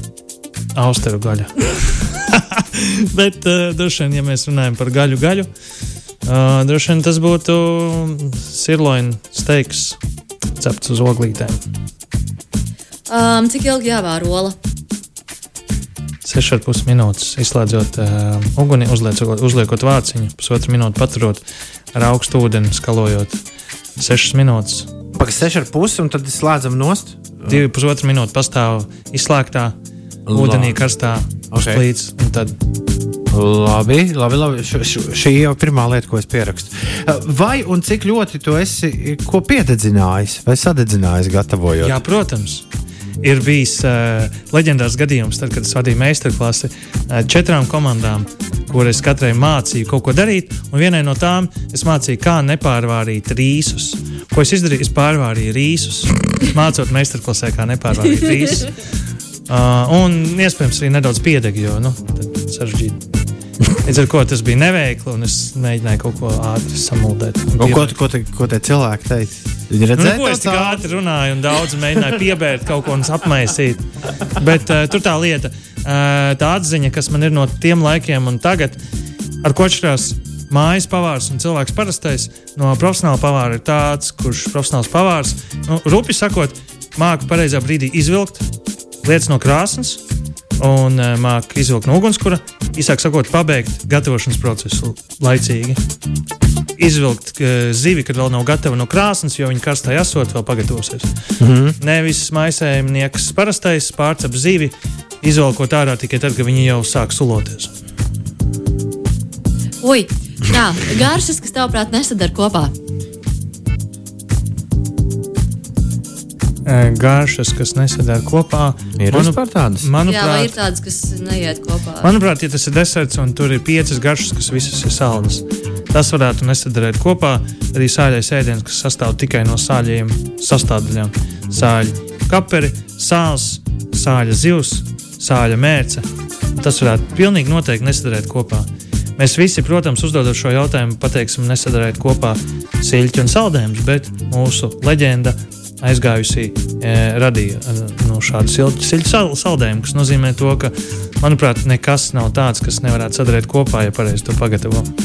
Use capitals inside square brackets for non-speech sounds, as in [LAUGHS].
Austeru gaļa. [LAUGHS] Bet uh, droši vien, ja mēs runājam par gaļu, gaļu, uh, droši vien tas būtu sirloņa steiks cepts uz oglītēm. Um, cik ilgi jāvāra ola? 6,5 minūtes izslēdzot uh, uguni, uzliekot, uzliekot vāciņu, pusotru minūti paturot ar augstu ūdeni, skalojot 6 minūtes. Pagaidām, seši ar pusi, un tad slēdzam nost. 2,5 minūtes pastāv izslēgtā ūdenī, karstā uz Ok. plīts. un Tad Labi, labi, labi. Š, š, šī jau ir pirmā lieta, ko es pierakstu. Uh, Vai un cik ļoti tu esi ko piededzinājis vai sadedzinājis, gatavojot? Jā, protams. Ir bijis uh, leģendārs gadījums, tad, kad es vadīju meistarklasi uh, četrām komandām, kuras katrai mācīju kaut ko darīt. Un vienai no tām es mācīju, kā nepārvārīt rīsus. Ko es izdarīju? Es pārvārīju rīsus, mācot meistarklasē, kā nepārvārīt rīsus. [LAUGHS] Uh, un iespējams arī nedaudz piedegi, jo nu, sarežģīti. [LAUGHS] Līdz ar to tas bija neveikli, un es mēģināju kaut ko ātri samuldēt. ko, ko, te, ko te cilvēki teica? Viņi Nu, redzēja, ko es tik ātri runāju, un daudz mēģināju piebērt kaut ko un apmaisīt. Bet uh, tur tā lieta, uh, tā atziņa, kas man ir no tiem laikiem un tagad, ar ko atšķirās mājas pavārs un cilvēks parastais, no profesionāla pavāra ir tāds, kurš profesionāls pavārs, nu, rupi sakot, māca pareizā brīdī izvilkt lietas no krāsnes. Un uh, māca izvilkt no ugunskura, īsāk sakot, pabeigt gatavošanas procesu laicīgi izvilkt uh, zivi, kad vēl nav gatava no krāsnes, jo viņa karstā esot, vēl pagatavosies. Mm -hmm. Nevis maisējumnieks parastais pārcep zivi, izvelkot ārā tikai tad, kad viņi jau sāk suloties. Ui, tā, garšas, kas tavuprāt nesadara kopā. Garšas, kas nesadara kopā, Ir manu- tādas? Jā, vai ir manuprāt, tādas, kas neiet kopā? manuprāt, ja tas ir deserts un tur ir piecas garšas, kas visas ir saldas, tas varētu nesadarīt kopā. Arī sāļais ēdiens, kas sastāv tikai no sāļiem sastāvdaļām. Sāļi, kaperi, sāls, sāļa zivs, sāļa mērce. Tas varētu pilnīgi noteikti nesadarīt kopā. Mēs visi, protams, uzdodot šo jautājumu, pateiksim, nesadarīt kopā siļķi un saldējumus, bet mūsu leģenda aizgājusī e, radīja e, no šādu siltu siļķu sal saldējumu, kas nozīmē to, ka, manuprāt, nekas nav tāds, kas nevarētu sadarīt kopā, ja pareizi to pagatavo.